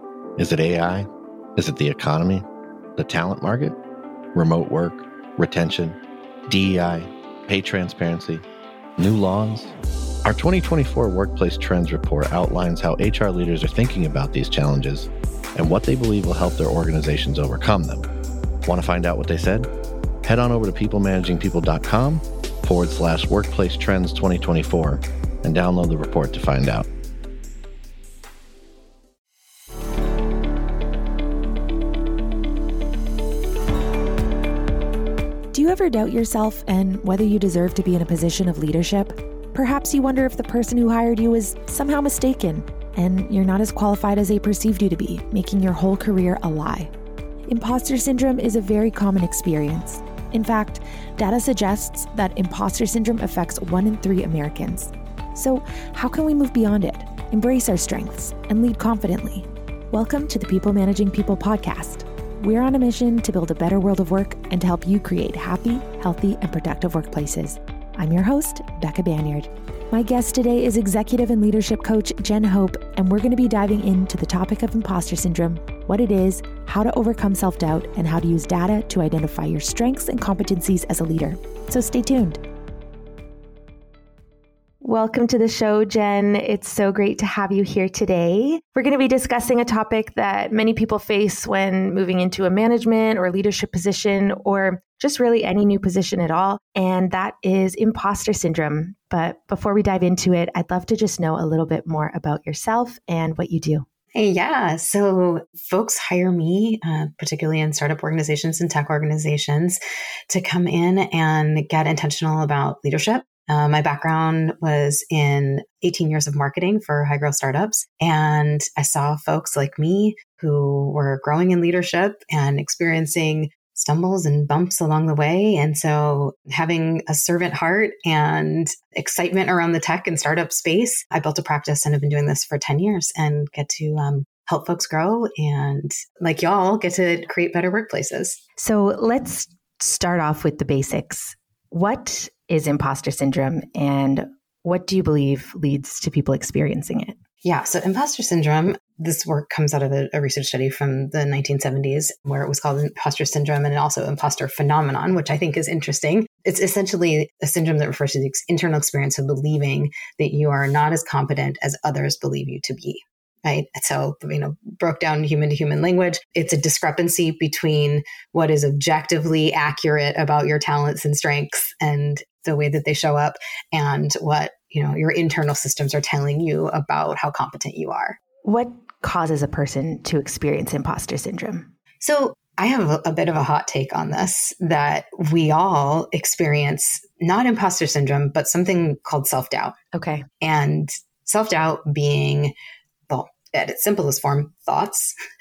Is it AI? Is it the economy? The talent market? Remote work? Retention? DEI? Pay transparency? New laws? Our 2024 Workplace Trends Report outlines how HR leaders are thinking about these challenges and what they believe will help their organizations overcome them. Want to find out what they said? Head on over to peoplemanagingpeople.com forward slash workplace trends 2024 and download the report to find out. Ever doubt yourself and whether you deserve to be in a position of leadership? Perhaps you wonder if the person who hired you is somehow mistaken and you're not as qualified as they perceived you to be, making your whole career a lie. Imposter syndrome is a very common experience. In fact, data suggests that imposter syndrome affects one in three Americans. So, how can we move beyond it, embrace our strengths, and lead confidently? Welcome to the People Managing People podcast. We're on a mission to build a better world of work and to help you create happy, healthy, and productive workplaces. I'm your host, Becca Banyard. My guest today is executive and leadership coach Jen Hope, and we're going to be diving into the topic of imposter syndrome, what it is, how to overcome self doubt, and how to use data to identify your strengths and competencies as a leader. So stay tuned. Welcome to the show, Jen. It's so great to have you here today. We're going to be discussing a topic that many people face when moving into a management or leadership position, or just really any new position at all, and that is imposter syndrome. But before we dive into it, I'd love to just know a little bit more about yourself and what you do. Yeah. So folks hire me, uh, particularly in startup organizations and tech organizations, to come in and get intentional about leadership uh, my background was in 18 years of marketing for high growth startups. And I saw folks like me who were growing in leadership and experiencing stumbles and bumps along the way. And so having a servant heart and excitement around the tech and startup space, I built a practice and have been doing this for 10 years and get to um, help folks grow and like y'all get to create better workplaces. So let's start off with the basics. What is imposter syndrome and what do you believe leads to people experiencing it? Yeah, so imposter syndrome, this work comes out of a, a, research study from the 1970s where it was called imposter syndrome and also imposter phenomenon, which I think is interesting. It's essentially a syndrome that refers to the internal experience of believing that you are not as competent as others believe you to be right? So, you know, broke down human to human language. It's a discrepancy between what is objectively accurate about your talents and strengths and the way that they show up and what, you know, your internal systems are telling you about how competent you are. What causes a person to experience imposter syndrome? So, I have a, a bit of a hot take on this that we all experience not imposter syndrome, but something called self doubt. Okay. And self doubt being well, at its simplest form, thoughts.